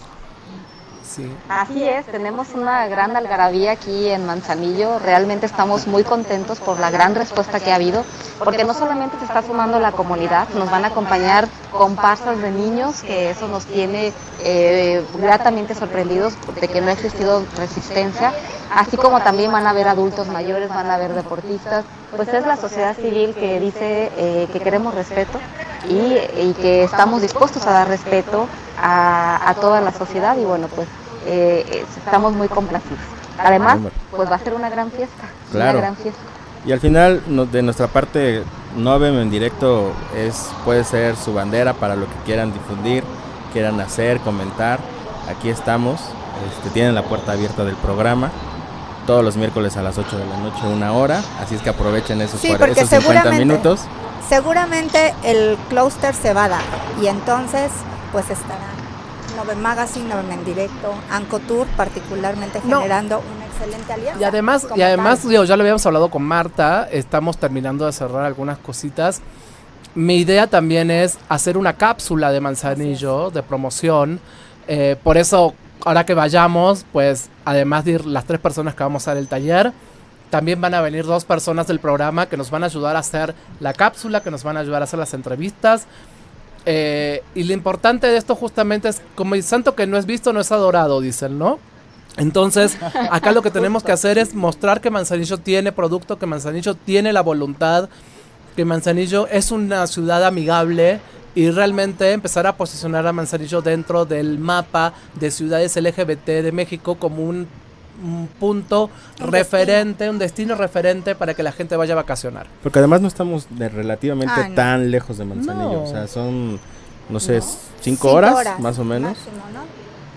Así es, tenemos una gran algarabía aquí en Manzanillo. Realmente estamos muy contentos por la gran respuesta que ha habido, porque no solamente se está sumando la comunidad, nos van a acompañar comparsas de niños, que eso nos tiene eh, gratamente sorprendidos de que no ha existido resistencia, así como también van a haber adultos mayores, van a haber deportistas. Pues es la sociedad civil que dice eh, que queremos respeto y, que estamos dispuestos a dar respeto a, a toda la sociedad y bueno, pues eh, estamos muy complacidos. Además, pues va a ser una gran fiesta. Una gran fiesta. Y al final, de nuestra parte, Novem en directo es puede ser su bandera para lo que quieran difundir, quieran hacer, comentar. Aquí estamos. Este, tienen la puerta abierta del programa todos los miércoles a las 8 de la noche, una hora. Así es que aprovechen esos, sí, esos 50 minutos. Seguramente el clúster se va a dar y entonces pues estará Nove Magazine, Nove en directo, Ancotour particularmente generando una excelente alianza. Y además, y además ya lo habíamos hablado con Marta, estamos terminando de cerrar algunas cositas. Mi idea también es hacer una cápsula de Manzanillo de promoción. Eh, por eso, ahora que vayamos, pues además de ir las tres personas que vamos a dar el taller, también van a venir dos personas del programa que nos van a ayudar a hacer la cápsula, que nos van a ayudar a hacer las entrevistas. Eh, y lo importante de esto justamente es, como el santo que no es visto no es adorado, dicen, ¿no? Entonces, acá lo que tenemos que hacer es mostrar que Manzanillo tiene producto, que Manzanillo tiene la voluntad, que Manzanillo es una ciudad amigable y realmente empezar a posicionar a Manzanillo dentro del mapa de ciudades LGBT de México como un un punto referente, un destino referente para que la gente vaya a vacacionar. Porque además no estamos de relativamente ah, tan lejos de Manzanillo, o sea, son, no sé, cinco, horas, más o menos.